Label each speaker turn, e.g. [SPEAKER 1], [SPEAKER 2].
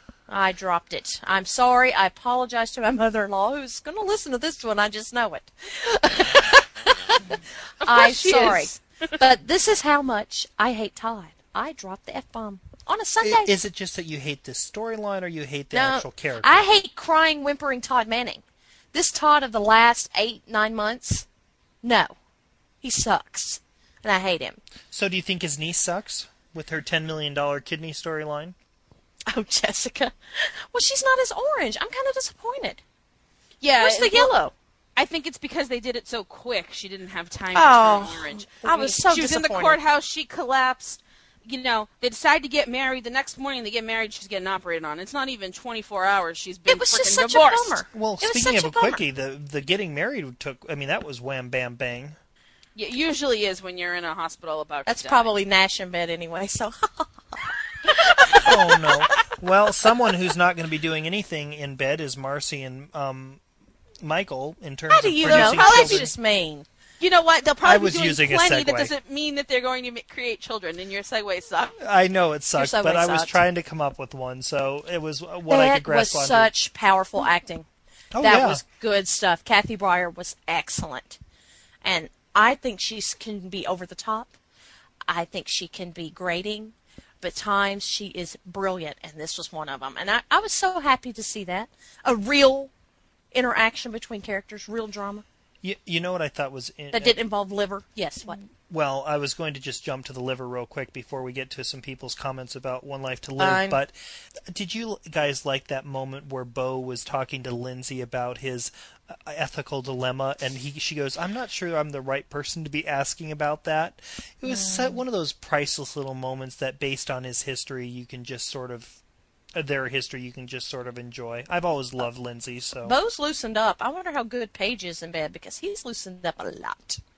[SPEAKER 1] I dropped it. I'm sorry. I apologize to my mother-in-law, who's going to listen to this one. I just know it. I'm
[SPEAKER 2] she
[SPEAKER 1] sorry,
[SPEAKER 2] is.
[SPEAKER 1] but this is how much I hate Todd. I dropped the f bomb on a Sunday.
[SPEAKER 3] I- Is it just that you hate this storyline, or you hate the actual character?
[SPEAKER 1] I hate crying, whimpering Todd Manning. This Todd of the last eight, nine months, no, he sucks, and I hate him.
[SPEAKER 3] So, do you think his niece sucks with her ten million dollar kidney storyline?
[SPEAKER 1] Oh, Jessica. Well, she's not as orange. I'm kind of disappointed.
[SPEAKER 2] Yeah,
[SPEAKER 1] Where's the
[SPEAKER 2] well,
[SPEAKER 1] yellow?
[SPEAKER 2] I think it's because they did it so quick. She didn't have time
[SPEAKER 1] Oh,
[SPEAKER 2] to turn orange.
[SPEAKER 1] I was so
[SPEAKER 2] She was in the
[SPEAKER 1] disappointed.
[SPEAKER 2] courthouse. She collapsed. You know, they decide to get married. The next morning, they get married. She's getting operated on. It's not even 24 hours. She's been
[SPEAKER 1] It was
[SPEAKER 2] frickin'
[SPEAKER 1] just such
[SPEAKER 2] divorced.
[SPEAKER 1] a bummer.
[SPEAKER 3] Well,
[SPEAKER 1] it was
[SPEAKER 3] speaking of
[SPEAKER 1] such
[SPEAKER 3] a,
[SPEAKER 1] bummer.
[SPEAKER 3] quickie, the the getting married took. I mean, that was wham bam bang.
[SPEAKER 2] It usually is when you're in a hospital about.
[SPEAKER 1] That's
[SPEAKER 2] to die.
[SPEAKER 1] probably Nash in bed anyway. So
[SPEAKER 3] Oh no. well, someone who's not going to be doing anything in bed is Marcy and um, Michael in terms
[SPEAKER 1] how do
[SPEAKER 3] of
[SPEAKER 1] you know?
[SPEAKER 3] producing
[SPEAKER 1] How that's
[SPEAKER 3] children.
[SPEAKER 1] just mean.
[SPEAKER 2] You know what? They'll probably
[SPEAKER 3] I was
[SPEAKER 2] be doing
[SPEAKER 3] using a
[SPEAKER 2] plenty. That
[SPEAKER 3] segue.
[SPEAKER 2] doesn't mean that they're going to ma- create children. And your segue sucks.
[SPEAKER 3] I know it sucked,
[SPEAKER 1] so
[SPEAKER 3] but I was
[SPEAKER 1] sucked.
[SPEAKER 3] trying to come up with one, so it was what I could
[SPEAKER 1] that was
[SPEAKER 3] grasp onto.
[SPEAKER 1] such powerful acting.
[SPEAKER 3] Oh,
[SPEAKER 1] that
[SPEAKER 3] yeah.
[SPEAKER 1] was good stuff. Kathy Breyer was excellent, and I think she s- can be over the top. I think she can be grating, but times she is brilliant, and this was one of them. And I, I was so happy to see that a real interaction between characters, real drama
[SPEAKER 3] You, you know what I thought was in,
[SPEAKER 1] that didn't involve liver. Yes, what?
[SPEAKER 3] Well, I was going to just jump to the liver real quick before we get to some people's comments about One Life to Live.
[SPEAKER 1] Fine.
[SPEAKER 3] But did you guys like that moment where Bo was talking to Lindsay about his uh, ethical dilemma, and he she goes, "I'm not sure I'm the right person to be asking about that." It was so- one of those priceless little moments that, based on his history, you can just sort of uh, their history, you can just sort of enjoy. I've always loved Lindsay, so
[SPEAKER 1] Bo's loosened up. I wonder how good Paige is in bed because he's loosened up a lot.